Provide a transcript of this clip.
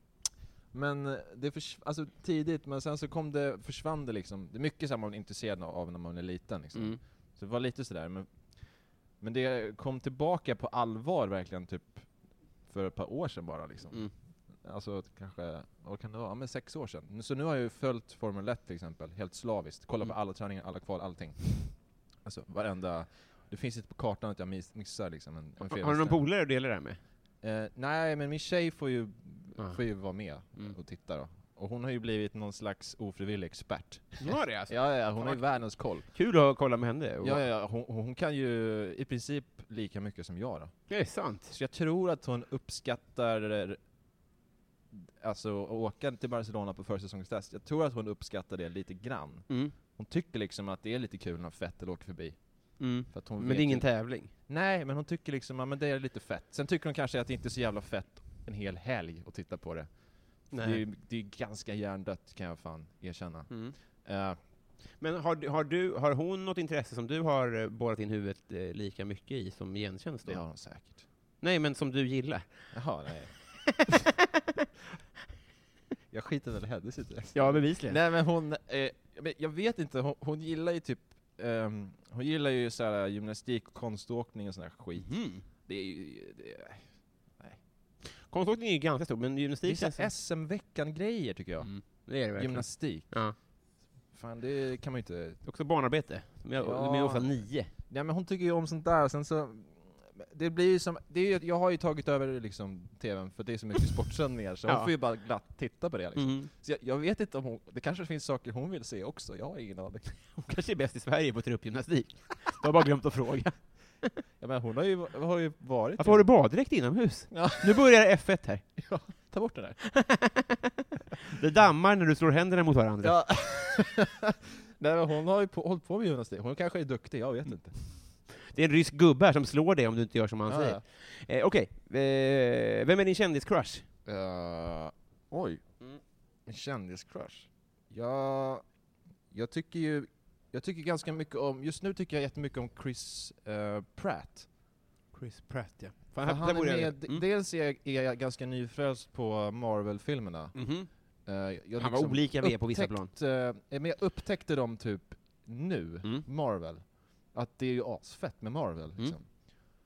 men det förs- alltså tidigt, men sen så kom det, försvann det liksom. Det är mycket som man är intresserad av när man är liten liksom. Mm. Så det var lite sådär, men, men det kom tillbaka på allvar verkligen typ för ett par år sedan bara liksom. Mm. Alltså kanske, vad kan det vara? Ja, men sex år sedan. Så nu har jag ju följt Formel 1 till exempel, helt slaviskt. Kollat på Mm. alla träningar, alla kval, allting. Alltså varenda... Det finns inte på kartan att jag miss, missar liksom en, en Har du någon polare du delar det här med? Eh, nej, men min tjej får ju, Ja. får ju vara med Mm. och titta då. Och hon har ju blivit någon slags ofrivillig expert. Var det alltså? Ja, ja, hon har Fan. ju världens koll. Kul att kolla med henne. Ja, ja, ja hon, hon kan ju i princip lika mycket som jag då. Det är sant. Så jag tror att hon uppskattar alltså, att åka till Barcelona på försäsongstest, jag tror att hon uppskattar det lite grann. Mm. Hon tycker liksom att det är lite kul när Vettel åker förbi. Mm. För att hon Men det vet är ingen ju- tävling. Nej, men hon tycker liksom att men det är lite fett. Sen tycker hon kanske att det inte är så jävla fett en hel helg att titta på det. Det är, Nej. ju- det är ganska hjärndött kan jag fan erkänna. Mm. Eh, Men har, du- har, du, har hon något intresse som du har eh, borrat in huvudet eh, lika mycket i som gentjänst då? det har hon säkert. Nej, men som du gillar? Jaha, nej. jag skiter väl i hennes intresse. Ja, bevisligen. Nej men hon, eh, men jag vet inte, hon, hon gillar ju typ, ehm, hon gillar ju så här gymnastik och konståkning och sån här skit. Mhm. Det är ju, det är, Konståkning är ju ganska stor, men det gymnastik är känns... så här SM-veckan grejer tycker jag. Mm, det är det verkligen. Gymnastik. Ja. Fan det kan man ju inte Också barnarbete. De är, de är Ja. ofta nio. Nej men hon tycker ju om sånt där, sen så det blir ju som, det är ju, jag har ju tagit över liksom TVn för det är så mycket sportsändningar så hon Ja. får ju bara glatt titta på det liksom. Mm. Så jag, jag vet inte om hon, det kanske finns saker hon vill se också, jag har ingen aning. Hon kanske är bäst i Sverige på truppgymnastik. Du har bara glömt att fråga. Ja, men hon har ju, har ju varit Varför har du baddräkt inomhus? Ja. Nu börjar F1 här. Ta bort det där. Det dammar när du slår händerna mot varandra. Ja. Nej men hon har ju på, hållit på med gymnastik, hon kanske är duktig, jag Mm. vet inte. Det är en rysk gubbe här som slår dig om du inte gör som han Ja, säger. Eh, Okej, eh, vem är din kändiscrush? ja. Eh, oj, Mm. en kändiscrush. Jag, jag tycker ju, jag tycker ganska mycket om, just nu tycker jag jättemycket om Chris eh, Pratt. Chris Pratt, ja. För Fan, här, han där är borde jag... med, Mm. Dels är jag, är jag ganska nyfrälst på Marvel-filmerna. Mhm. Eh, jag Han var olika med på vissa plan. upptäckt, eh, men jag upptäckte dem typ nu, Mm. Marvel. Att det är ju asfett med Marvel. Liksom.